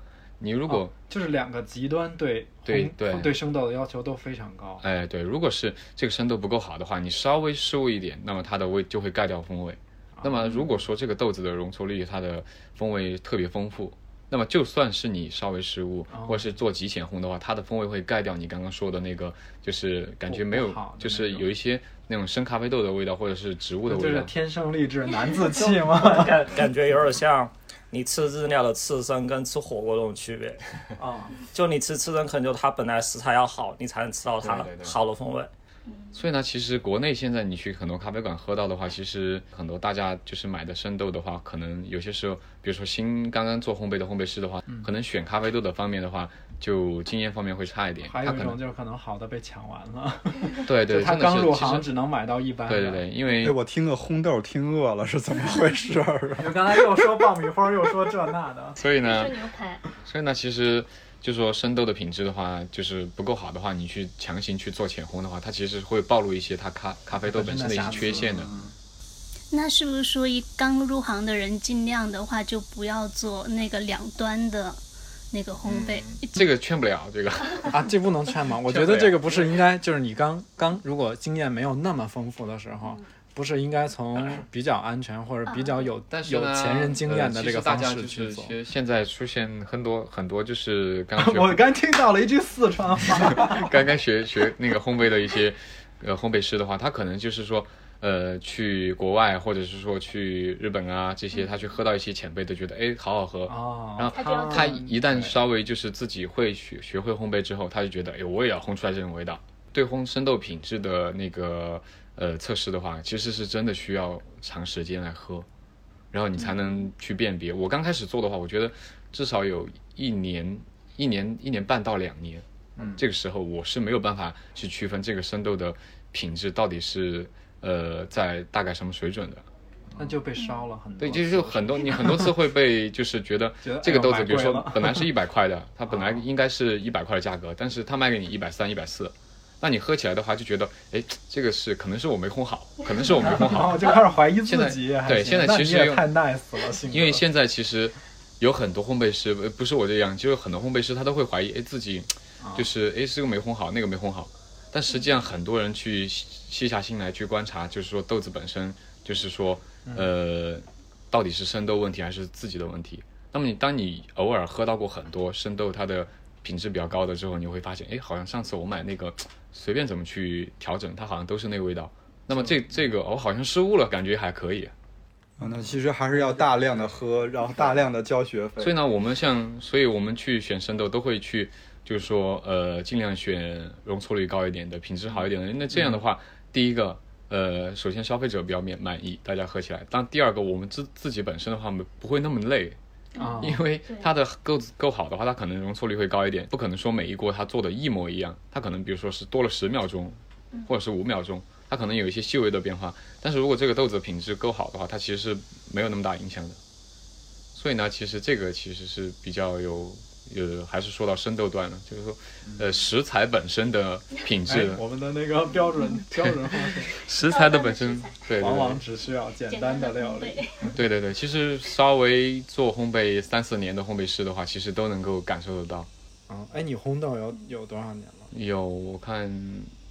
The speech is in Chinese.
你哦如果、啊就是两个极端对烘对对对生豆的要求都非常高。哎对，如果是这个生豆不够好的话，你稍微失误一点，那么它的味就会盖掉风味。啊那么如果说这个豆子的容错率它的风味特别丰富，那么就算是你稍微失误，哦或者是做极浅烘的话，它的风味会盖掉你刚刚说的那个，就是感觉不没有不好的，就那是种有一些那种生咖啡豆的味道，或者是植物的这味是道。天生丽质难自弃吗？感 感觉有点像你吃日料的刺身跟吃火锅那种区别。啊，就你吃刺身，可能就它本来食材要好，你才能吃到它对对对好的风味。所以呢，其实国内现在你去很多咖啡馆喝到的话，其实很多大家就是买的生豆的话，可能有些时候，比如说新刚刚做烘焙的烘焙师的话，嗯可能选咖啡豆的方面的话，就经验方面会差一点。还他有一可种能就是可能好的被抢完了，对对， 就他真的刚是入其实行只能买到一般的。对对对，因哎，为，我听个烘豆儿听饿了，是怎么回事儿啊？ 你们刚才又说爆米花，又说这那的所以呢说，牛排，所以呢，其实就说生豆的品质的话，就是不够好的话，你去强行去做浅烘的话，它其实会暴露一些它咖咖啡豆本身的一些缺陷的。嗯那是不是说一刚入行的人尽量的话就不要做那个两端的那个烘焙？嗯这个劝不了，这个 啊，这不能劝吗？我觉得这个不是应该，就是你刚刚如果经验没有那么丰富的时候，嗯不是应该从比较安全或者比较有但是有呢钱人经验的呃这个其实大方家式就去是做其。实现在出现很多很多就是 刚学我刚听到了一句四川话，刚刚学 学那个烘焙的一些呃烘焙师的话，他可能就是说。呃，去国外或者是说去日本啊，这些他去喝到一些前辈的，觉得哎好好喝，嗯哦然后他就要嗯他做一旦稍微就是自己会学学会烘焙之后，他就觉得哎我也要烘出来这种味道。对烘生豆品质的那个呃测试的话，其实是真的需要长时间来喝，然后你才能去辨别。我刚开始做的话，我觉得至少有一年、一年、一年半到两年，嗯，这个时候我是没有办法去区分这个生豆的品质到底是呃在大概什么水准的。那就被烧了很多。对，就是很多你很多次 会被就是觉得觉得这个豆哎子，呦比如说买贵了啊本来是一百块 的，它本来应该是一百块的价格，但是它卖给你一百三、一百四，那你喝起来的话就觉得，哎，这个是可能是我没烘好，可能是我没烘然好，后就开始怀疑现在自己。还对行现在那其你实也用太 nice 了，性格因为现在其实有很多烘焙师，呃不是我这样，就是很多烘焙师他都会怀疑，哎，自己啊就是哎这个没烘好，那个没烘好，但实际上很多人去细细下心来去观察，就是说豆子本身，就是说嗯呃到底是生豆问题还是自己的问题。那么你当你偶尔喝到过很多生豆，它的品质比较高的之后，你会发现，哎，好像上次我买那个随便怎么去调整，它好像都是那个味道。那么这这个我、哦好像失误了，感觉还可以。啊那其实还是要大量的喝，然后大量的交学费。所以呢，我们像，所以我们去选生豆都会去，就是说，呃，尽量选容错率高一点的，品质好一点的。那这样的话，第一个，呃，首先消费者比较满满意，大家喝起来；但第二个，我们自自己本身的话，没不会那么累，啊，因为它的够够好的话，它可能容错率会高一点，不可能说每一锅它做的一模一样，它可能比如说是多了十秒钟，或者是五秒钟，它可能有一些细微的变化。但是如果这个豆子品质够好的话，它其实是没有那么大影响的。所以呢，其实这个其实是比较有。呃，还是说到生豆端了，就是说，呃，食材本身的嗯品哎质，我们的那个标 准标准化是食材的本身，对对往对往只需要简简单单的的料烘理。焙。对对对，其实稍微做烘焙三四年的烘焙师的话，其实都能够感受得到。啊，哎，你烘豆有有多少年了？有，我看